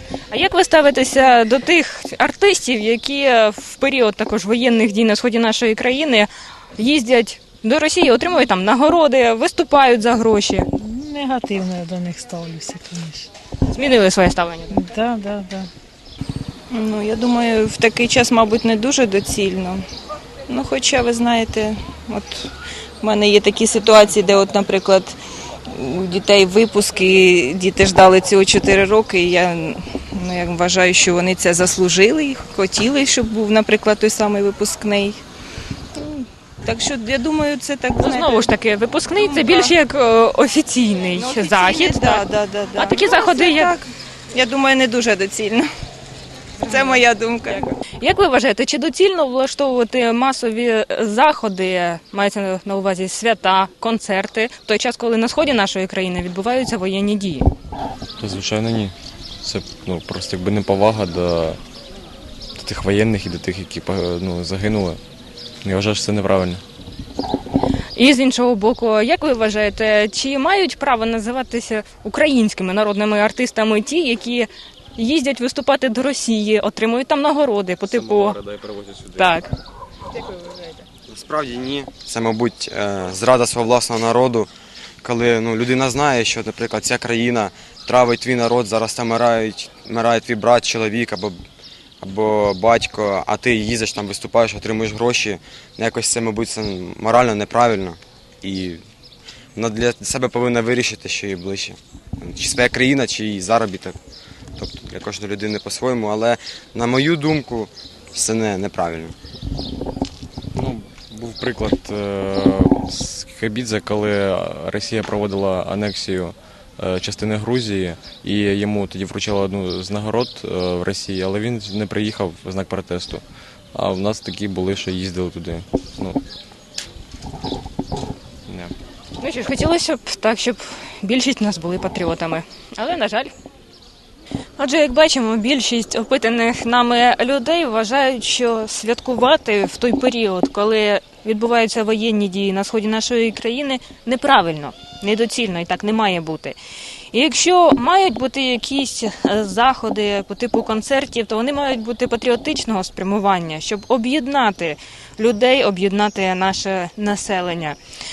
А як ви ставитеся до тих артистів, які в період також воєнних дій на сході нашої країни їздять до Росії, отримують там нагороди, виступають за гроші? Негативно я до них ставлюся, звісно. Змінили своє ставлення? Так, так, так. Ну, я думаю, в такий час, мабуть, не дуже доцільно. Ну, хоча, ви знаєте, от в мене є такі ситуації, де, от, наприклад, у дітей випуски, діти ждали цього 4 роки, і я ну, я вважаю, що вони це заслужили і хотіли, щоб був, наприклад, той самий випускний. Так що я думаю, це так Ну, знаєте, знову ж таки, випускний це Ну, більш як е, офіційний ну, офіційний, захід. Да, так. да, да, да. А такі Ну, заходи, це як- так, я думаю, не дуже доцільно. Це моя думка. Як ви вважаєте, чи доцільно влаштовувати масові заходи, мається на увазі свята, концерти, в той час, коли на сході нашої країни відбуваються воєнні дії? То, звичайно, ні. Це ну, просто якби неповага до, до тих воєнних і до тих, які ну, загинули. Я вважаю, що це неправильно. І з іншого боку, як ви вважаєте, чи мають право називатися українськими народними артистами ті, які їздять виступати до Росії, отримують там нагороди по типу так. Як ви вважаєте? Насправді ні. Це, мабуть, е, зрада свого власного народу, коли ну, людина знає, що, наприклад, ця країна травить твій народ, зараз там вмирають, вмирає твій брат, чоловік або, або батько, а ти їздиш там, виступаєш, отримуєш гроші. Якось це, мабуть, це морально неправильно. І вона для себе повинна вирішити, що їй ближче. Чи своя країна, чи її заробіток. Тобто для кожної людини по-своєму, але на мою думку, це не, неправильно. Ну, був приклад е, з Хабідзе, коли Росія проводила анексію частини Грузії, і йому тоді вручили одну з нагород е, в Росії, але він не приїхав в знак протесту. А в нас такі були, що їздили туди. Ну, не. Ну що ж, хотілося б так, щоб більшість нас були патріотами. Але, на жаль. Отже, як бачимо, більшість опитаних нами людей вважають, що святкувати в той період, коли відбуваються воєнні дії на сході нашої країни, неправильно, недоцільно і так не має бути. І якщо мають бути якісь е, заходи по типу концертів, то вони мають бути патріотичного спрямування, щоб об'єднати людей, об'єднати наше населення.